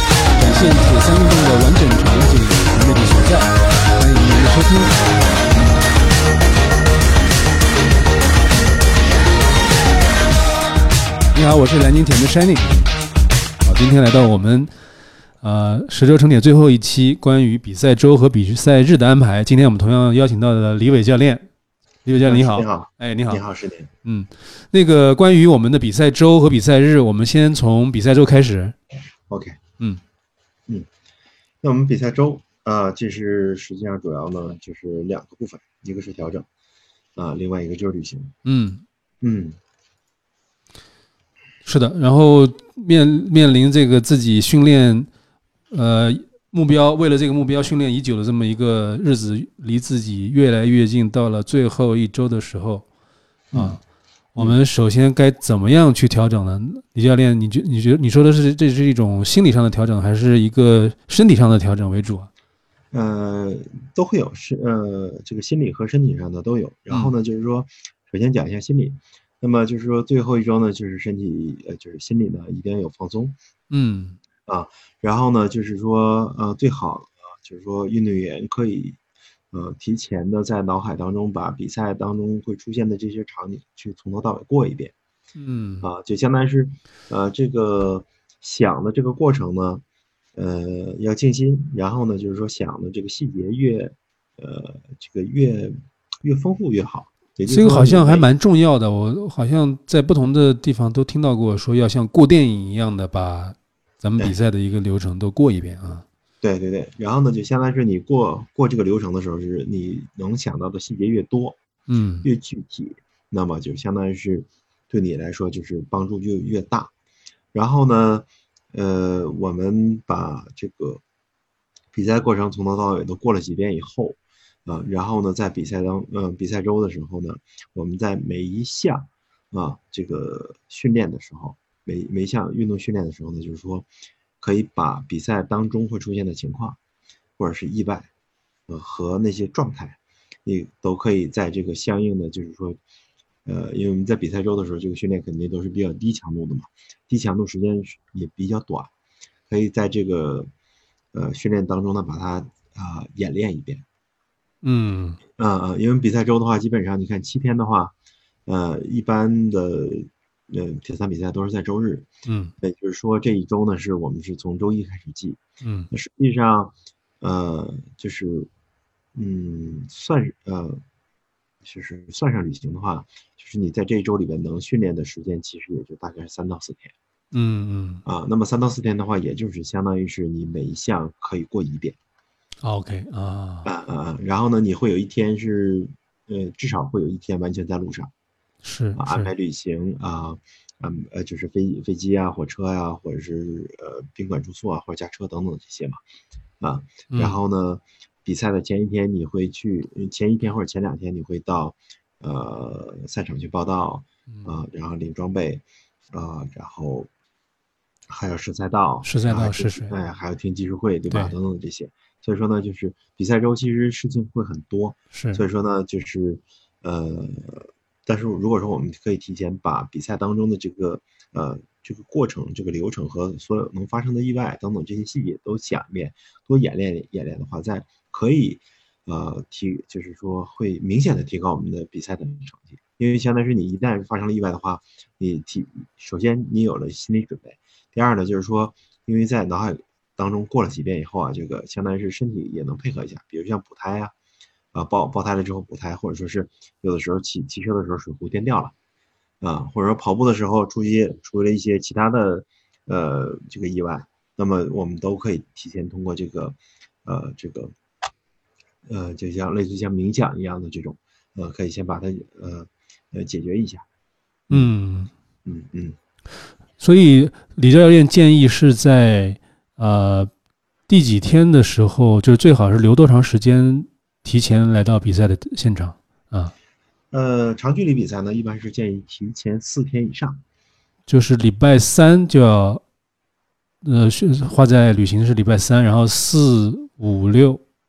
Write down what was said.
展现铁三运动的完整场景和魅力所在。欢迎您的收听。你好，我是南京铁人的 Shining。好，今天来到我们呃，十周成铁最后一期关于比赛周和比赛日的安排。今天我们同样邀请到了李伟教练，李伟教练你好，你好，哎，你好你，好，是的，嗯，那个关于我们的比赛周和比赛日，我们先从比赛周开始。 OK，嗯嗯，那我们比赛周啊，这是实际上主要呢就是两个部分，一个是调整啊，另外一个就是旅行。嗯，嗯，是的。然后面面临这个自己训练，呃，目标为了这个目标训练已久的这么一个日子，离自己越来越近，到了最后一周的时候，啊，我们首先该怎么样去调整呢？李教练，你觉你觉你说的是这是一种心理上的调整，还是一个身体上的调整为主啊？呃，都会有是呃，这个心理和身体上的都有。然嗯后呢，就是说，首先讲一下心理，那么就是说最后一周呢，就是身体呃，就是心理呢一定要有放松。嗯然后呢，就是说，呃，最好呃，就是说运动员可以，呃，提前的在脑海当中把比赛当中会出现的这些场景去从头到尾过一遍嗯啊，就相当于是，呃，这个想的这个过程呢，呃，要静心，然后呢，就是说想的这个细节越，呃，这个越越丰富越好。也就是这个说好你像每还蛮重要的，我好像在不同的地方都听到过，说要像过电影一样的把咱们比赛的一个流程都过一遍啊。对对对，然后呢，就相当于是你过过这个流程的时候，是你能想到的细节越多，嗯越具体，那么就相当于是对你来说就是帮助就越大。然后呢，呃，我们把这个比赛过程从头到尾都过了几遍以后，啊、然后呢，在比赛当呃比赛周的时候呢，我们在每一项啊、这个训练的时候，每每一项运动训练的时候呢，就是说可以把比赛当中会出现的情况，或者是意外，呃和那些状态。你都可以在这个相应的，就是说，呃，因为我们在比赛周的时候，这个训练肯定都是比较低强度的嘛，低强度时间是也比较短，可以在这个呃训练当中呢，把它啊、演练一遍。嗯啊、呃，因为比赛周的话，基本上你看七天的话，呃，一般的呃铁三比赛都是在周日，嗯也就是说这一周呢，是我们是从周一开始记，嗯那实际上，呃，就是，嗯，算是呃，就是算上旅行的话，就是你在这一周里边能训练的时间，其实也就大概是三到四天嗯嗯啊。那么三到四天的话，也就是相当于是你每一项可以过一遍，OK 啊，啊啊。啊然后呢，你会有一天是，呃，至少会有一天完全在路上是啊，安排是，旅行啊。嗯呃，就是飞飞机啊、火车呀、或者是呃宾馆住宿啊，或者驾车等等这些嘛，啊，嗯然后呢，比赛的前一天你会去，前一天或者前两天你会到，呃，赛场去报道嗯啊、然后领装备，啊、然后还有试赛道，试赛然后还道听试水哎，还有听技术会，对吧？对等等这些。所以说呢，就是比赛周其实事情会很多，是所以说呢，就是，呃，但是如果说我们可以提前把比赛当中的这个呃这个过程、这个流程和所有能发生的意外等等这些细节都想一遍，多演练演练的话，在可以呃提就是说会明显的提高我们的比赛的成绩，因为相当于是你一旦发生了意外的话，你提首先你有了心理准备，第二呢就是说，因为在脑海当中过了几遍以后啊，这个相当于是身体也能配合一下，比如像补胎啊。啊，爆爆胎了之后补胎，或者说是有的时候骑骑车的时候水壶颠掉了，啊，或者说跑步的时候出一出了一些其他的呃这个意外，那么我们都可以提前通过这个呃这个呃就像类似像冥想一样的这种呃可以先把它呃呃解决一下，嗯，嗯嗯所以李教练建议是在呃第几天的时候，就是最好是留多长时间提前来到比赛的现场啊，呃长距离比赛呢一般是建议提前四天以上，就是礼拜三就要，呃，是花在旅行是礼拜三，然后四五六